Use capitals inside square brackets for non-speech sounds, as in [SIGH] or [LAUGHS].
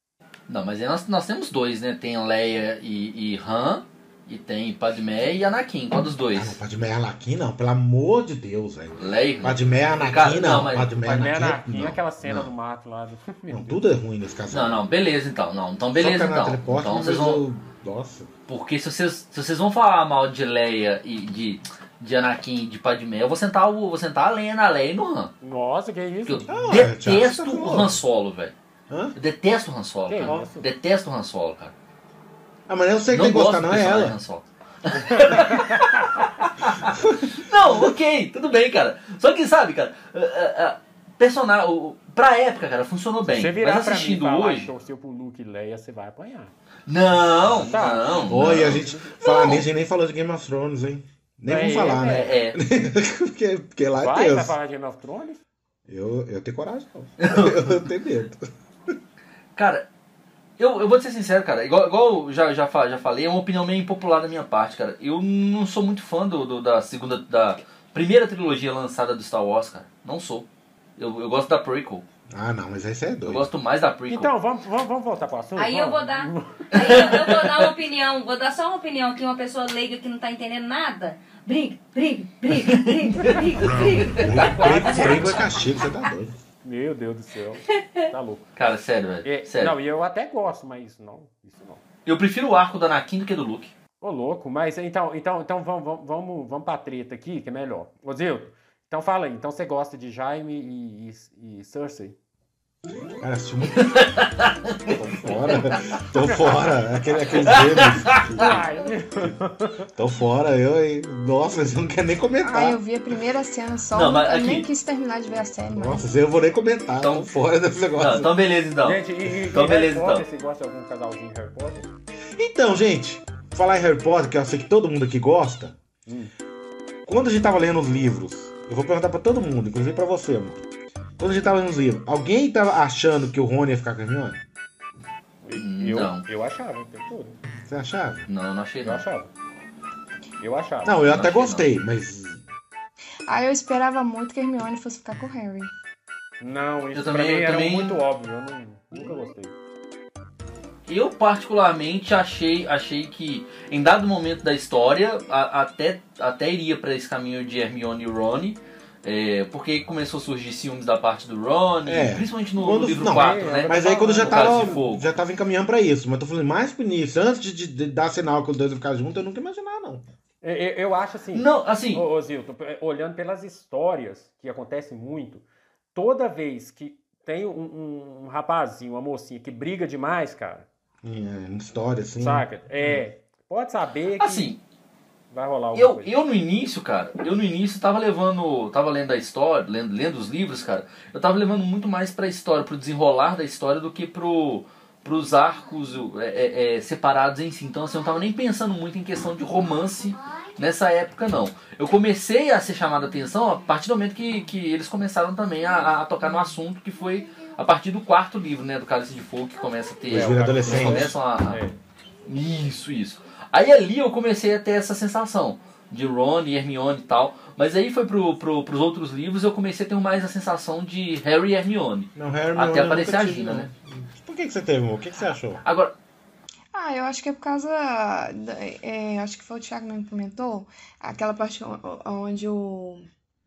Não, mas aí nós, nós temos dois, né? Tem Leia e, e Han, e tem Padmé e Anakin. Qual dos Ah, não, dois? Padmé é Anakin, não, pelo amor de Deus, velho. Leia e Han. Padmé é Cara, Anakin, não, não. mas Padmé é Mas né, Anakin, Anakin, não. aquela cena não. do mato lá. Do... [LAUGHS] Meu Não, Deus. tudo é ruim nesse casal. Não, não, beleza então. Não, então Só beleza que a então. Natalie Portman, Então vocês mas vão. eu- Nossa. Porque se vocês, se vocês vão falar mal de Leia e de, de Anakin e de Padmé, eu vou sentar, o, vou sentar a lenha na Leia e no Han. Nossa, que Porque isso? eu Ah, detesto Thiago, o tá bom. Han Solo, velho. Hã? Eu detesto o Han Solo, Que cara. isso? Detesto o Han Solo, cara. Ah, mas eu sei que não quem gosto gosta do não é personagem ela. Han Solo. [LAUGHS] não, ok, tudo bem, cara. Só que, sabe, cara, a- a- a- personagem, o- pra época, cara, funcionou bem. Se você virar Mas pra mim e assistindo falar que hoje. torceu pro Luke e Leia, você vai apanhar. Não, Tá. não. Oi, não. a gente. Falar nisso, a gente nem falou de Game of Thrones, hein? Nem É, vamos falar, né? É, é. [LAUGHS] porque, porque lá é Vai, Deus. vai falar de Game of Thrones? Eu, eu tenho coragem, [LAUGHS] não. eu tenho medo. Cara, eu, eu vou te ser sincero, cara. Igual, igual eu já, já, fa- já falei, é uma opinião meio impopular da minha parte, cara. Eu não sou muito fã do, do- da segunda. da primeira trilogia lançada do Star Wars, cara. Não sou. Eu, eu gosto da prequel. Ah, não, mas aí você é Eu doido. gosto mais da prequel. [LAUGHS] Então, vamos, vamos, vamos voltar pro assunto? Aí eu vamos. [LAUGHS] vou dar. Aí eu, eu vou dar uma opinião, vou dar só uma opinião aqui, uma pessoa leiga que não tá entendendo nada. Briga, briga, briga, briga, briga, briga. Prego é castigo, você tá doido. Meu Deus do céu. [LAUGHS] Tá louco. Cara, sério, velho. É, sério. não, e eu até gosto, mas isso não. Isso não. Eu prefiro o arco da Anakin do que do Luke. Ô, louco, mas então, então, então vamos, vamos, vamos, vamos pra treta aqui, que é melhor. Ô, Zilton, então fala aí. Então você gosta de Jaime e, e, e Cersei? Cara, assisti muito. Tô fora. né? Tô fora. Aquele, aqueles dedos. Ai, Tô fora. Eu, e- nossa, você não quer nem Ah, comentar. eu vi a primeira cena só, Não, mas eu nem aqui- quis terminar de ver a série, mas- Nossa, eu vou nem comentar. Então- Tô fora desse Não, negócio. então beleza então. gente, e, e, Então, e beleza, Harry Potter, então. você gosta de algum casalzinho de Harry Potter? Então, gente, falar em Harry Potter, que eu sei que todo mundo aqui gosta. Hum. Quando a gente tava lendo os livros, eu vou perguntar pra todo mundo, inclusive pra você, mano. Quando a gente tava lendo os livros, alguém tava achando que o Rony ia ficar com a Hermione? Eu, Hum, Não. eu achava, o tempo todo. Você achava? Não, não achei Eu não. achava. Eu achava. Não, eu Não até achei, gostei, mas. Ah, eu esperava muito que a Hermione fosse ficar com o Harry. Não, isso Eu pra também- mim eu era também- muito óbvio. Eu não- nunca gostei. Eu particularmente achei, achei que em dado momento da história a- até, até iria para esse caminho de Hermione e Rony, É, porque começou a surgir ciúmes da parte do Ron, É. principalmente no, Quando- no livro não, é, 4, né? Mas aí quando já No Cálice tava, de Fogo. já tava encaminhando pra isso. Mas tô falando mais pro início. Antes de, de- de dar sinal que os dois iam ficar juntos, eu nunca imaginava, não. Eu, eu- eu acho assim. Não, assim, Ô, ô, Zilton, p- eh, olhando pelas histórias que acontecem muito, toda vez que tem um, um- um rapazinho, uma mocinha que briga demais, cara, É, história, assim. saca? É. Pode saber que assim, vai rolar alguma Eu, coisa. eu no início, cara, eu no início tava levando, tava lendo a história, lendo, lendo os livros, cara, eu tava levando muito mais pra história, pro desenrolar da história do que pro, pros arcos o- é, é, é, separados em si. Então assim, eu não tava nem pensando muito em questão de romance nessa época, não. Eu comecei a ser chamado a atenção a partir do momento que, que eles começaram também a, a tocar no assunto, que foi a partir do quarto livro, né, do Cálice de Fogo, que começa a ter... Eles É, o viram cara- Eles adolescentes. começam a, a- É. isso, isso. Aí ali eu comecei a ter essa sensação de Ron e Hermione e tal. Mas aí foi pro, pro, pros outros livros eu comecei a ter mais a sensação de Harry e Hermione. né? Não, Harry, até eu aparecer nunca a tive, Gina, não. né? Por que, que você teve, amor? O que, que você achou? Agora, Ah, eu acho que é por causa. da- é, acho que foi o Thiago mesmo que comentou. Aquela parte o- o- onde o